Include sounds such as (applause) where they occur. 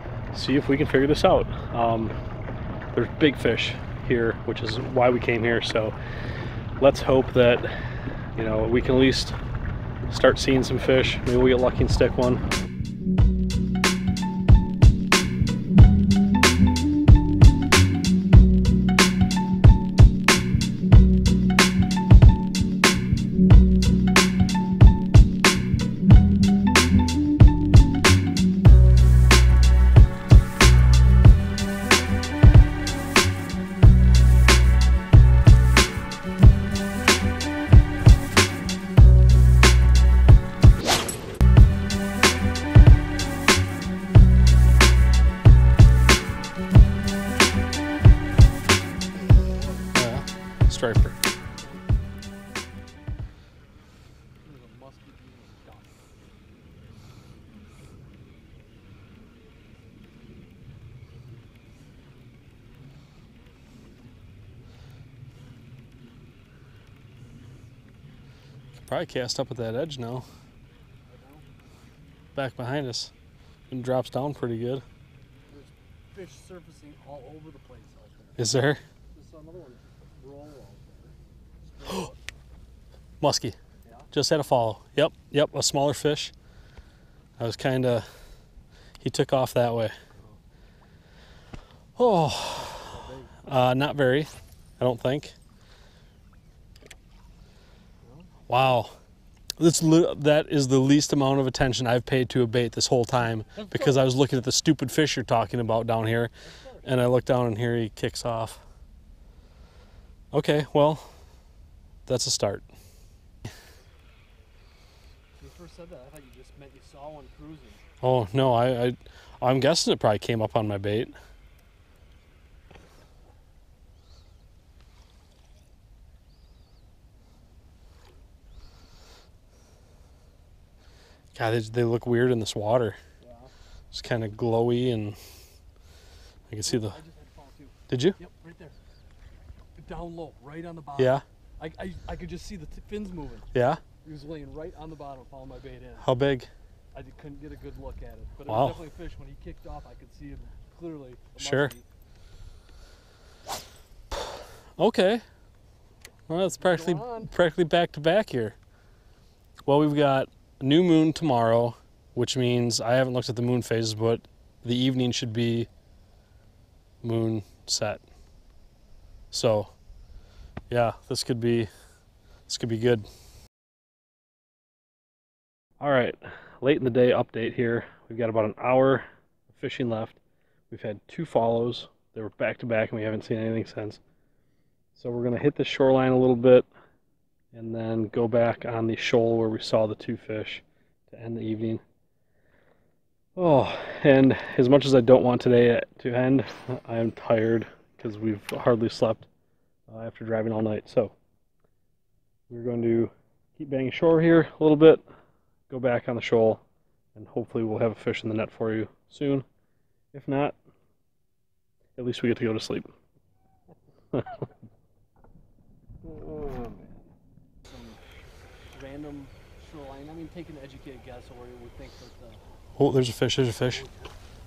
see if we can figure this out. Um, there's big fish here, which is why we came here. So let's hope that, you know, we can at least start seeing some fish. Maybe we get lucky and stick one. Probably cast up at that edge now. Back behind us. And drops down pretty good. There's fish surfacing all over the place out there. Is there? Just another one roll out there. (gasps) Muskie. Yeah. Just had a follow. Yep, yep, a smaller fish. I was kind of, he took off that way. Oh, uh, not very, I don't think. Wow. That's that is the least amount of attention I've paid to a bait this whole time because I was looking at the stupid fish you're talking about down here and I look down and here he kicks off. Okay, well, that's a start. When you first said that, I thought you just meant you saw one cruising. Oh no, I, I I'm guessing it probably came up on my bait. God, they, they look weird in this water. Yeah. It's kind of glowy, and I can see the. I just had to fall too. Did you? Yep, right there. Down low, right on the bottom. Yeah, I, I, I could just see the t- fins moving. yeah. He was laying right on the bottom, following my bait in. How big? I couldn't get a good look at it, but it was definitely a fish. When he kicked off, I could see him clearly. Sure. Okay. Well, it's practically practically back to back here. Well, we've got new moon tomorrow, which means I haven't looked at the moon phases, but the evening should be moon set. So, yeah, this could be this could be good. All right, late in the day update here. We've got about an hour of fishing left. We've had two follows. They were back to back, and we haven't seen anything since. So we're gonna hit the shoreline a little bit, and then go back on the shoal where we saw the two fish to end the evening. Oh, and as much as I don't want today to end, (laughs) I am tired because we've hardly slept uh, after driving all night. So we're going to keep banging shore here a little bit, go back on the shoal, and hopefully we'll have a fish in the net for you soon. If not, at least we get to go to sleep. (laughs) Oh man. Some random shoreline. I mean, take an educated guess, or you would think that the. Oh, there's a fish, there's a fish.